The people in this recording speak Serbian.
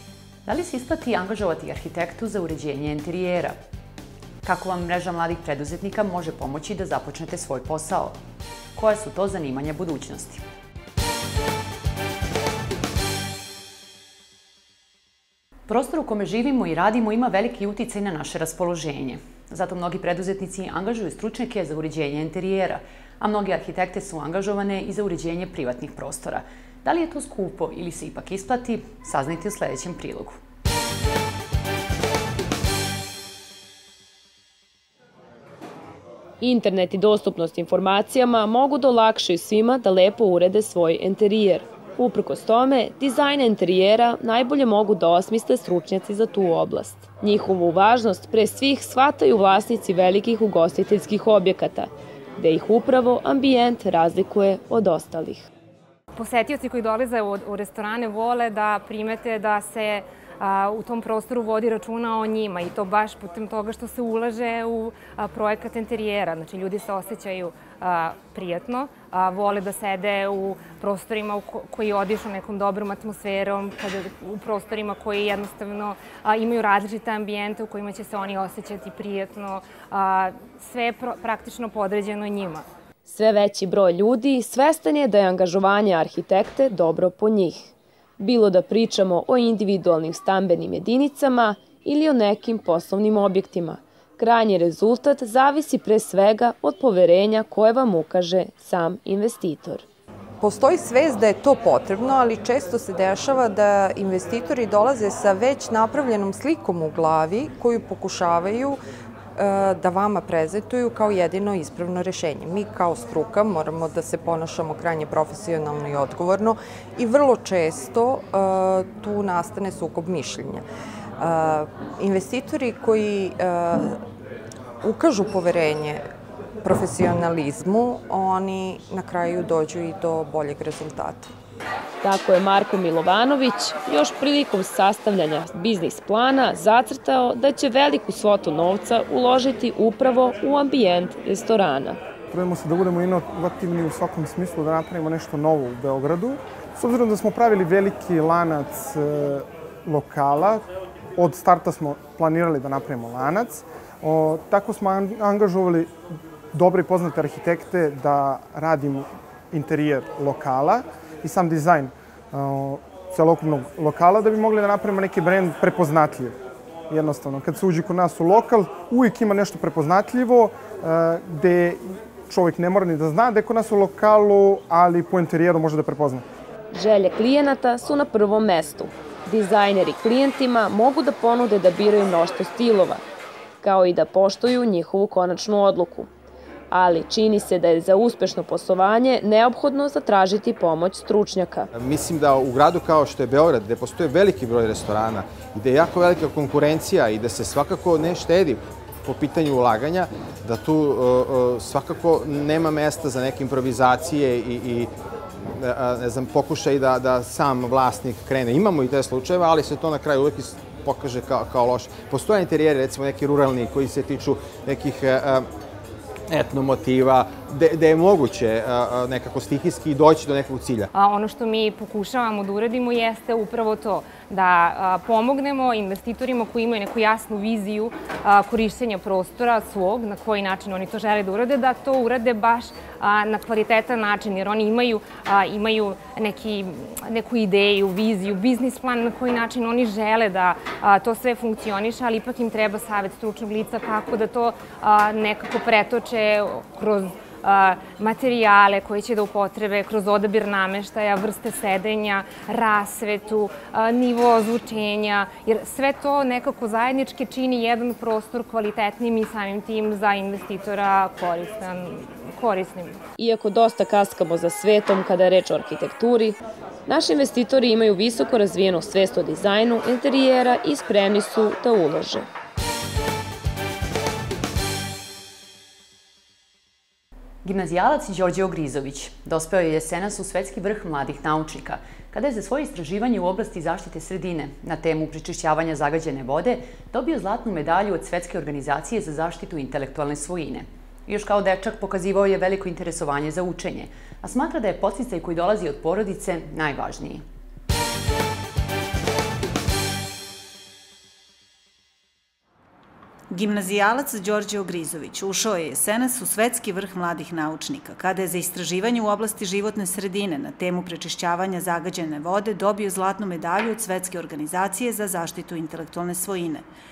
Da li se isplati angažovati arhitektu za uređenje interijera? Kako vam mreža mladih preduzetnika može pomoći da započnete svoj posao? Koje su to zanimanja budućnosti? Prostor u kome živimo i radimo ima veliki uticaj na naše raspoloženje. Zato mnogi preduzetnici angažuju stručnjake za uređenje interijera, a mnogi arhitekte su angažovane i za uređenje privatnih prostora. Da li je to skupo ili se ipak isplati, saznajte u sledećem prilogu. Internet i dostupnost informacijama mogu da olakšaju svima da lepo urede svoj interijer – Uprkos tome, dizajn interijera najbolje mogu da osmisle stručnjaci za tu oblast. Njihovu važnost pre svih shvataju vlasnici velikih ugostiteljskih objekata, gde ih upravo ambijent razlikuje od ostalih. Posetioci koji dolaze u restorane vole da primete da se u tom prostoru vodi računa o njima i to baš putem toga što se ulaže u projekat interijera. Znači, ljudi se osjećaju prijatno, a, vole da sede u prostorima koji odišu nekom dobrom atmosferom, kada, u prostorima koji jednostavno a, imaju različite ambijente u kojima će se oni osjećati prijatno. A, sve je praktično podređeno njima. Sve veći broj ljudi svestan je da je angažovanje arhitekte dobro po njih bilo da pričamo o individualnim stambenim jedinicama ili o nekim poslovnim objektima. Krajnji rezultat zavisi pre svega od poverenja koje vam ukaže sam investitor. Postoji svest da je to potrebno, ali često se dešava da investitori dolaze sa već napravljenom slikom u glavi koju pokušavaju E, da vama prezentuju kao jedino ispravno rešenje. Mi kao struka moramo da se ponašamo krajnje profesionalno i odgovorno i vrlo često e, tu nastane sukob mišljenja. Investitori koji ukažu poverenje profesionalizmu, oni na kraju dođu i do boljeg rezultata. Tako je Marko Milovanović još prilikom sastavljanja biznis plana zacrtao da će veliku svotu novca uložiti upravo u ambijent restorana. Trudimo se da budemo inovativni u svakom smislu, da napravimo nešto novo u Beogradu. S obzirom da smo pravili veliki lanac e, lokala, od starta smo planirali da napravimo lanac, o, tako smo angažovali dobre i poznate arhitekte da radim interijer lokala i sam dizajn uh, celokupnog lokala da bi mogli da napravimo neki brend prepoznatljiv. Jednostavno, kad se uđe kod nas u lokal, uvijek ima nešto prepoznatljivo uh, gde čovjek ne mora ni da zna da je kod nas u lokalu, ali po interijeru može da prepozna. Želje klijenata su na prvom mestu. Dizajneri klijentima mogu da ponude da biraju mnošto stilova, kao i da poštuju njihovu konačnu odluku ali čini se da je za uspešno poslovanje neophodno zatražiti pomoć stručnjaka. Mislim da u gradu kao što je Beograd, gde postoje veliki broj restorana gde je jako velika konkurencija i da se svakako ne štedi po pitanju ulaganja, da tu uh, uh, svakako nema mesta za neke improvizacije i, i ne znam, pokušaj da, da sam vlasnik krene. Imamo i te slučajeve, ali se to na kraju uvek pokaže kao, kao loše. Postoje interijeri, recimo neki ruralni, koji se tiču nekih uh, etnomotiva, da je moguće nekako stihijski doći do nekog cilja. A ono što mi pokušavamo da uradimo jeste upravo to, da pomognemo investitorima koji imaju neku jasnu viziju korišćenja prostora svog, na koji način oni to žele da urade, da to urade baš na kvalitetan način, jer oni imaju, imaju neki, neku ideju, viziju, biznis plan na koji način oni žele da to sve funkcioniše, ali ipak im treba savet stručnog lica kako da to nekako pretoče kroz materijale koje će da upotrebe kroz odabir nameštaja, vrste sedenja, rasvetu, nivo ozvučenja, jer sve to nekako zajednički čini jedan prostor kvalitetnim i samim tim za investitora koristan, korisnim. Iako dosta kaskamo za svetom kada je reč o arhitekturi, naši investitori imaju visoko razvijenu svest o dizajnu interijera i spremni su da ulože. Gimnazijalac Đorđe Ogrizović dospeo je jesenas u svetski vrh mladih naučnika, kada je za svoje istraživanje u oblasti zaštite sredine na temu pričišćavanja zagađene vode dobio zlatnu medalju od Svetske organizacije za zaštitu intelektualne svojine. Još kao dečak pokazivao je veliko interesovanje za učenje, a smatra da je posticaj koji dolazi od porodice najvažniji. Gimnazijalac Đorđe Ogrizović ušao je jesenas u svetski vrh mladih naučnika, kada je za istraživanje u oblasti životne sredine na temu prečišćavanja zagađene vode dobio zlatnu medalju od Svetske organizacije za zaštitu intelektualne svojine.